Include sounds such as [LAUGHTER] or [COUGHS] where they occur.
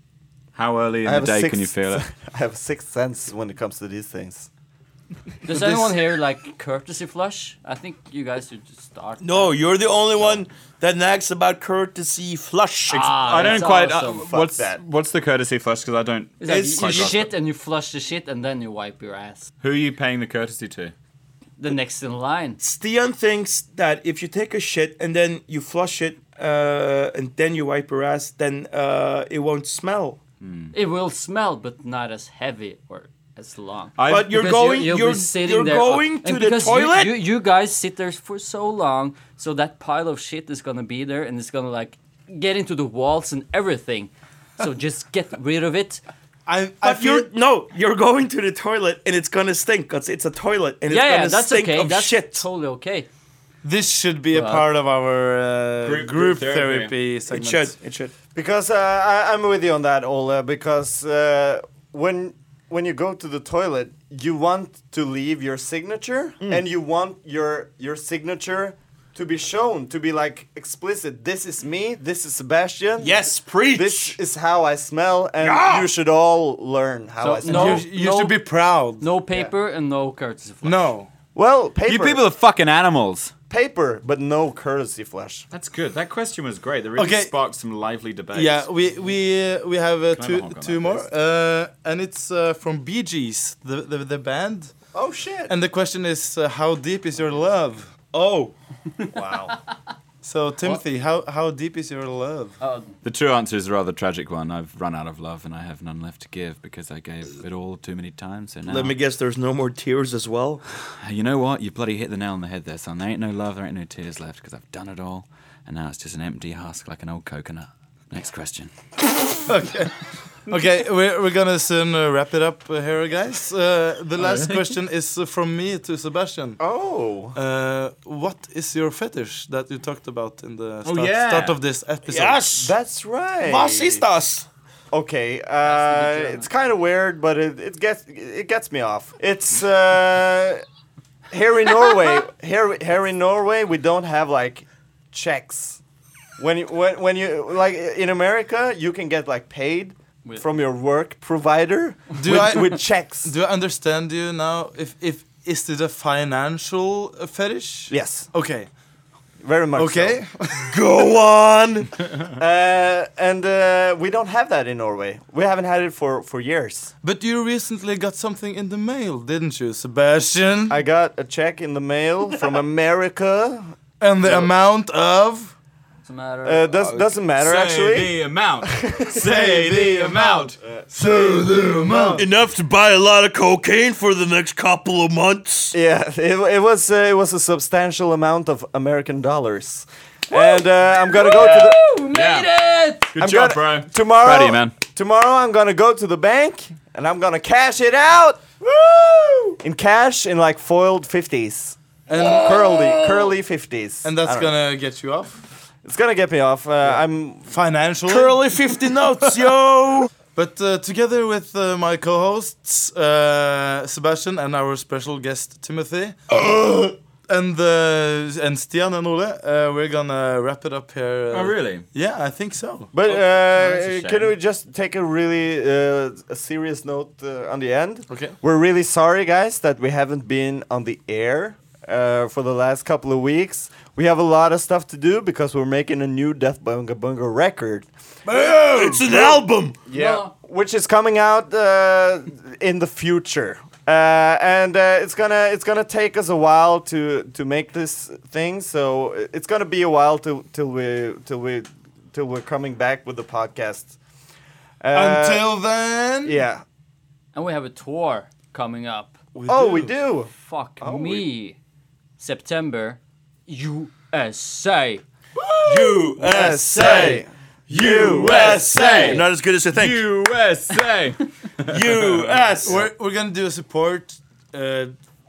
How early in I the have a day sixth, can you feel it? [LAUGHS] I have a sixth sense when it comes to these things. Does anyone here like courtesy flush? I think you guys should just start. No, you're the only one that nags about courtesy flush. Ah, I don't that's quite. awesome. Uh, what's that. what's the courtesy flush? Because I don't. It's like It's you quite you shit and you flush the shit and then you wipe your ass. Who are you paying the courtesy to? The next in line. Stian thinks that if you take a shit and then you flush it uh, and then you wipe your ass, then uh, it won't smell. It will smell, but not as heavy or as long. I, But you're Because going, you'll you're, be you're, sitting there- uh, going and to the because you- toilet. You, you guys sit there for so long, so that pile of shit is gonna be there and it's gonna like get into the walls and everything. [LAUGHS] So just get rid of it. I, I but feel you're no, you're going to the toilet and it's gonna stink because it's a toilet and it's yeah, gonna yeah, that's stink okay. of That's shit. totally okay. this should be a Well, part of our uh, Group- group, group therapy. therapy, it segment. should, it should. Because uh, I, I'm with you on that, Ola. Because uh, when when you go to the toilet, you want to leave your signature, and you want your your signature to be shown, to be like explicit. This is me. This is Sebastian. Yes, preach. This is how I smell, and you should all learn how So I smell. no- You, you should be proud. No paper and no courtesy flush. No. Well, paper, you people are fucking animals. paper, but no courtesy flush. That's good. That question was great. That really Okay. sparked some lively debate. Yeah, we we uh, we have uh, I two honk on that, two more, uh, and it's uh, from Bee Gees, the, the the band. Oh shit! And the question is, uh, how deep is your love? oh, wow. So Timothy, how how deep is your love? The true answer is a rather tragic one. I've run out of love and I have none left to give because I gave it all too many times. So now, let me guess. There's no more tears as well. you know what? You bloody hit the nail on the head there, son. There ain't no love, there ain't no tears left because I've done it all, and now it's just an empty husk like an old coconut. Next question. [LAUGHS] Okay, we're, we're gonna soon uh, wrap it up uh, here, guys. Uh, the last question is uh, from me to Sebastian. Oh. Uh, what is your fetish that you talked about in the start, Oh, yeah. start of this episode? That's right. Vas istas. Okay, uh, it's kind of weird, but it, it gets it gets me off. It's uh, here in Norway. Here, here in Norway, we don't have like checks. When you when, when you like in America, you can get like paid With- from your work provider Do with, I- with checks. Do I understand you now? If if is it a financial uh, fetish? yes, Okay. very much. Okay. go on. uh, and uh, we don't have that in Norway. We haven't had it for for years. But you recently got something in the mail, didn't you, Sebastian? I got a check in the mail from America. and the amount of It's a matter. Uh, does, doesn't matter actually. [LAUGHS] amount. Say the amount. Enough to buy a lot of cocaine for the next couple of months. Yeah, [LAUGHS] it, it was uh, it was a substantial amount of American dollars, and uh, I'm gonna go to the we made it! Good I'm job, gonna- bro. tomorrow. Proud of you, man. Tomorrow I'm gonna go to the bank and I'm gonna cash it out. Woo! In cash, in like foiled fifties, and curly curly fifties, and that's I don't know. gonna get you off it's gonna get me off. Uh, I'm financially. Curly fifty notes, yo. But uh, together with uh, my co-hosts uh, Sebastian and our special guest [COUGHS] Timothy. And uh, and Stian and Ole, uh, we're gonna wrap it up here. Uh, Oh, really? Yeah, I think so. But Oh, that's uh, a can shame. we just take a really uh, a serious note uh, on the end? Okay. We're really sorry, guys, that we haven't been on the air uh, for the last couple of weeks. We have a lot of stuff to do because we're making a new Death Bunga Bunga record. It's an album. No. Which is coming out uh, in the future. Uh, and uh, it's gonna it's gonna take us a while to to make this thing, so it's gonna be a while till till we till we till we're coming back with the podcast. Uh, Until then. yeah. And we have a tour coming up. oh, we do. Fuck Oh, me. September, USA. USA. USA. Not as good as I think. [LAUGHS] USA. U.S. We're, we're gonna do a support uh,